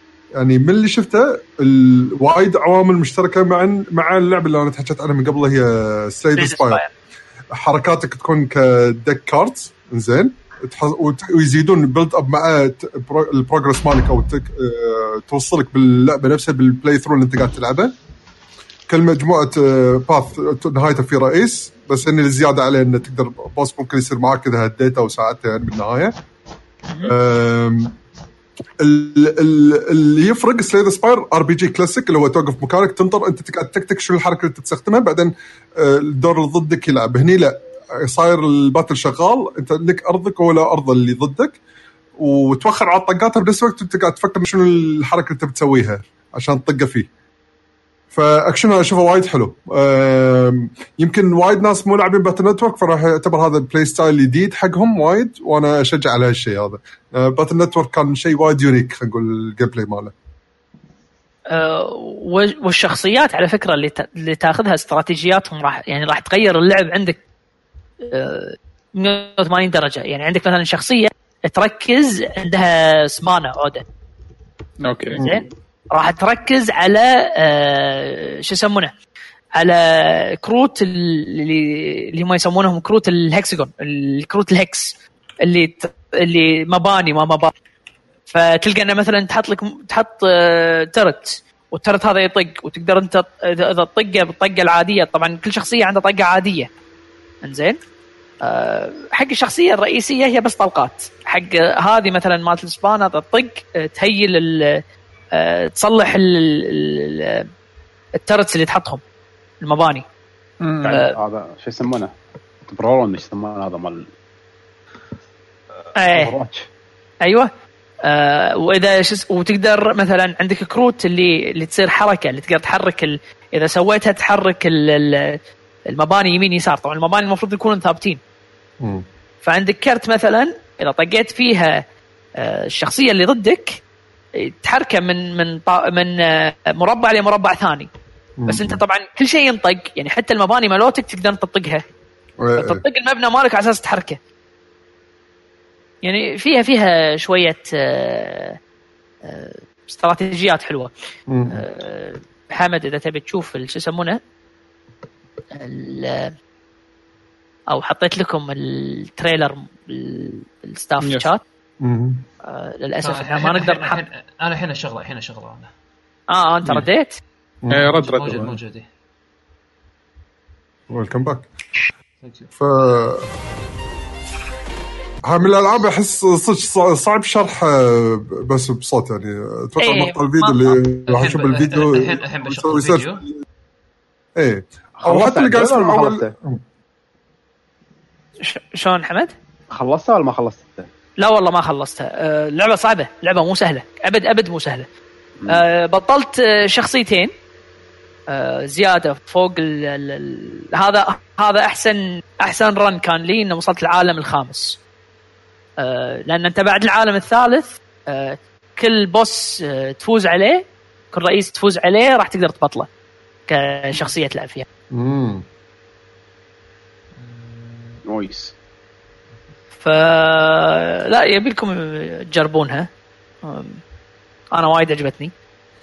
يعني من اللي شفته وايد عوامل مشتركة مع مع اللعبة اللي أنا تحكيت عنها من قبل هي سليد Slade سباير. حركاتك تكون كديك كاردز زين ويزيدون بيلد اب مع البروجرس مالك أو تك- آه، توصلك باللعبة نفسها بالبلاي ثرو اللي أنت قاعد تلعبه. كل مجموعة آه، باث نهايته في رئيس بس ان الزياده عليه إنه تقدر بوس ممكن يصير معاك إذا هديته أو ساعدته يعني بالنهاية. اللي يفرق سليد سباير ار بي جي كلاسيك اللي هو توقف مكانك تنطر أنت تقعد تكتك شو الحركة اللي تستخدمها بعدين آه، الدور اللي ضدك يلعب. هني لا صاير الباتل شغال أنت لك أرضك ولا أرض اللي ضدك وتوخر على طقاتها بنفس الوقت أنت قاعد تفكر شنو الحركة اللي أنت بتسويها عشان تطقه فيه. فاكشن أنا اشوفه وايد حلو. يمكن وايد ناس مو لاعبين باتل نتورك فراح يعتبر هذا البلاي ستايل جديد حقهم وايد وأنا اشجع على هالشيء هذا. باتل نتورك كان شيء وايد يونيك خلينا نقول الجيم بلاي ماله. آه، والشخصيات على فكرة اللي اللي تاخذها استراتيجياتهم راح يعني راح تغير اللعب عندك آه، 180 درجة. يعني عندك مثلا شخصية تركز عندها سمانه عودة. أوكي. زين؟ راح تركز على آه، شو يسمونه؟ على كروت اللي اللي هم يسمونهم كروت الهكسجون الكروت الهكس اللي اللي مباني ما مباني. فتلقى إنه مثلا تحط لك تحط آه، ترت والترت هذا يطق وتقدر أنت إذا تطقه بالطقه العادية. طبعا كل شخصية عندها طقة عادية. إنزين؟ آه، حق الشخصية الرئيسية هي بس طلقات. حق هذه مثلا مالت السبان هذا الطق آه، تهيل آه، تصلح ال- ال- الترتس اللي تحطهم المباني. آه. هذا شو يسمونه؟ برون إيش يسمونه هذا مال إيه Overwatch. أيوه آه وإذا شس وتقدر مثلا عندك كروت اللي اللي تصير حركة اللي تقدر تحرك ال... إذا سويتها تحرك ال... ال- المباني يمين يسار طبعا المباني المفروض يكونوا ثابتين مم. فعندك كرت مثلا إذا طقيت فيها آه، الشخصية اللي ضدك آه، تحركه من من طا- من آه، مربع لمربع ثاني. بس أنت طبعا كل شيء ينطق يعني حتى المباني مالوتك تقدر تطقها. إيه،. تطق المبنى مالك على أساس تحركه. يعني فيها فيها شوية آه، آه، استراتيجيات حلوة. حمد إذا تبي تشوف شو يسمونه؟ أو حطيت لكم التريلر Yes. شات. آه، للأسف آه، إحنا ما نقدر نحط أنا الحين أشغله الحين أشغله أنا. آه أنت رديت؟ إيه، رد موجود رد موجود إيه. ويلكم باك ف ها من الألعاب أحس صدق صع- صعب شرح آه، بس بصوت يعني. أتوقع إيه، مقطع الفيديو اللي راح ب- الفيديو. الحين الحين بشوف. الفيديو. إيه. أو حتى اللي قاعد اول خلصته؟ ش- شلون حمد؟ خلصتها ولا ما خلصتها؟ لا والله ما خلصتها. اللعبه صعبة. لعبة مو سهلة. أبد أبد مو سهلة. آه، بطلت آه، شخصيتين. زيادة فوق ال ال ال هذا هذا أحسن أحسن رن كان لي إنه وصلت العالم الخامس. لأن أنت بعد العالم الثالث كل بوس تفوز عليه كل رئيس تفوز عليه راح تقدر تبطله كشخصية تلعب فيها امم نويس. ف لا يبي لكم تجربونها أنا وايد عجبتني.